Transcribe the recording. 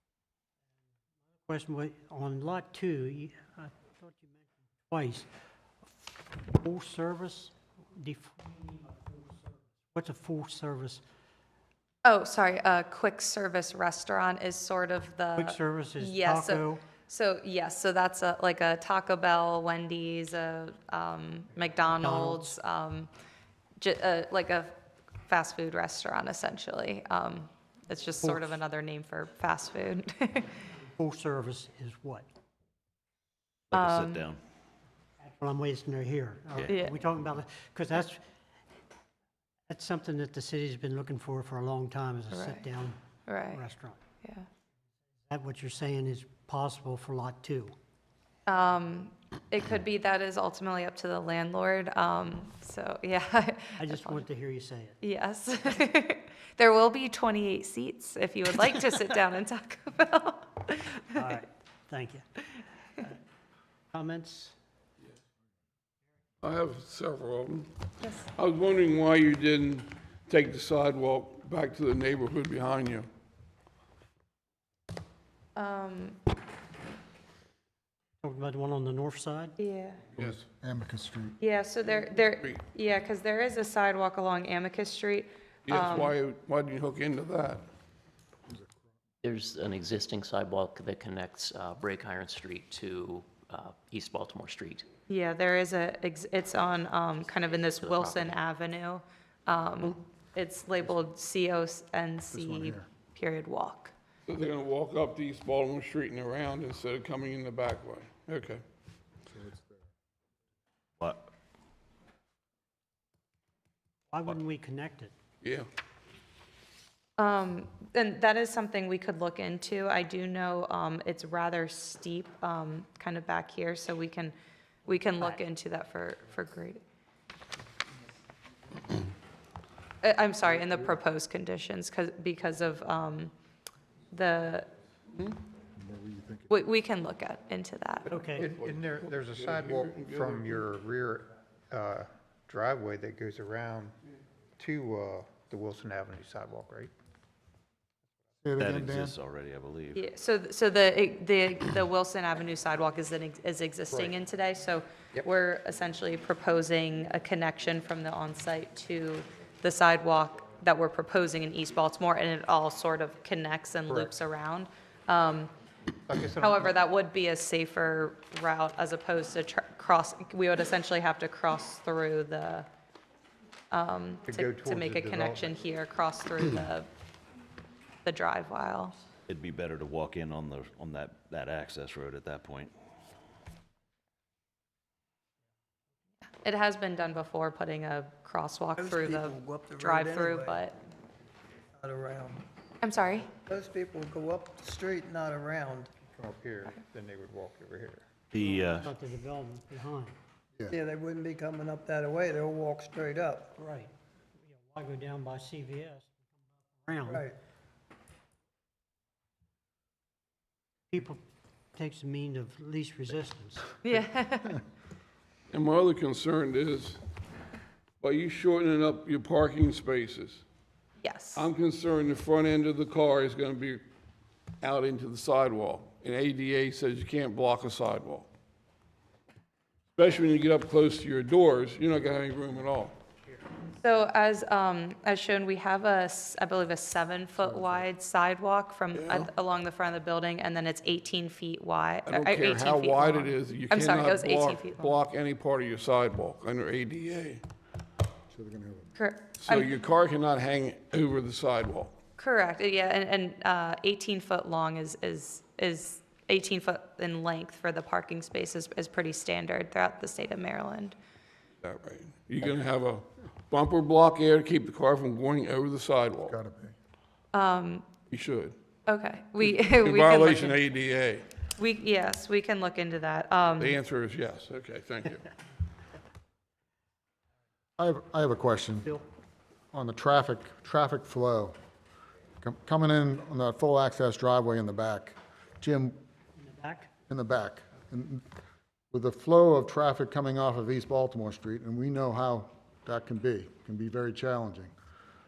Question, wa- on Lot 2, you- I thought you mentioned twice, full service, def- what's a full service? Oh, sorry, a quick service restaurant is sort of the. Quick service is Uh, Yeah, so- taco, So, yes, so that's a, like a Taco Bell, Wendy's, a um, McDonald's, um, ju- uh, like a fast food restaurant essentially. Um, It's just sort of another name for fast food. full service is what? Like a sit down. Well, I'm wasting her here. Are Yeah. are we talking about, because that's, that's something that the city's been looking for for a long time, is a Right. sit-down Right, restaurant. yeah. Is that what you're saying is possible for Lot 2? Um, It could be that is ultimately up to the landlord, um, so, yeah. I just want to hear you say it. Yes. There will be 28 seats if you would like to sit down and Taco Bell. All right, thank you. Uh, Comments? I have several of them. I was wondering why you didn't take the sidewalk back to the neighborhood behind you. Um, Talking about the one on the north side? Yeah. Yes. Amicus Street. Yeah, so there, there, Street. yeah, because there is a sidewalk along Amicus Street. Yes, why, why didn't you hook into that? There's an existing sidewalk that connects uh, Brake Iron Street to uh, East Baltimore Street. Yeah, there is a, ex- it's on, um, kind of in this Wilson Avenue. Um, It's labeled CONC period walk. So they're gonna walk up to East Baltimore Street and around instead of coming in the back way? Okay. What? Why wouldn't we connect it? Yeah. Um, and that is something we could look into. I do know, um, it's rather steep, um, kind of back here, so we can, we can look into that for, for grading. Uh, I'm sorry, in the proposed conditions, because, because of, um, the, we, we can look at, into that. Okay, And and there, there's a sidewalk from your rear uh, driveway that goes around to uh, the Wilson Avenue sidewalk, right? Say it That again, Dan. exists already, I believe. Yeah, so, th- so the, the, the Wilson Avenue sidewalk is, an ex- is existing in today, so we're essentially proposing a connection from the onsite to the sidewalk that we're proposing in East Baltimore, and it all sort of connects and loops around. Um, I guess I don't- However, that would be a safer route as opposed to tr- cross, we would essentially have to cross through the, um, To to, go to make a towards the connection here, cross through the, the drive aisle. It'd be better to walk in on the, on that, that access road at that point. It has been done before, putting a crosswalk Most through the people go up the road drive-through, anyway. but, Not around. I'm sorry. Most people go up the street, not around. Come up here, then they would walk over here. The, uh, about the development behind. Yeah, they wouldn't be coming up that way, they'll walk straight up. Right. Yeah, Why go down by CVS? Round. Right. People takes the mean of least resistance. Yeah. And my other concern is, by you shortening up your parking spaces, Yes. I'm concerned the front end of the car is gonna be out into the sidewalk. And ADA says you can't block a sidewalk. Especially when you get up close to your doors, you're not gonna have any room at all. So as, um, as shown, we have a, s- I believe, a seven-foot wide sidewalk from, at- along the front of the building, and then it's 18 feet wide. I don't or 18 care how feet wide it long. is, you I'm sorry, it cannot was 18 feet block, long. block any part of your sidewalk under ADA. Cor- So your car cannot hang over the sidewalk. Correct, yeah, and, and uh, 18 foot long is, is, is 18 foot in length for the parking space is, is pretty standard throughout the state of Maryland. That right. You're gonna have a bumper block there to keep the car from going over the sidewalk. Gotta be. You should. Okay, we. we In can look violation into- of ADA. We, yes, we can look into that. Um, The answer is yes. Okay, thank you. I have, I have a question. On the traffic, traffic flow, Com- coming in on that full access driveway in the back, Jim, In the back? in the back, and with the flow of traffic coming off of East Baltimore Street, and we know how that can be, can be very challenging.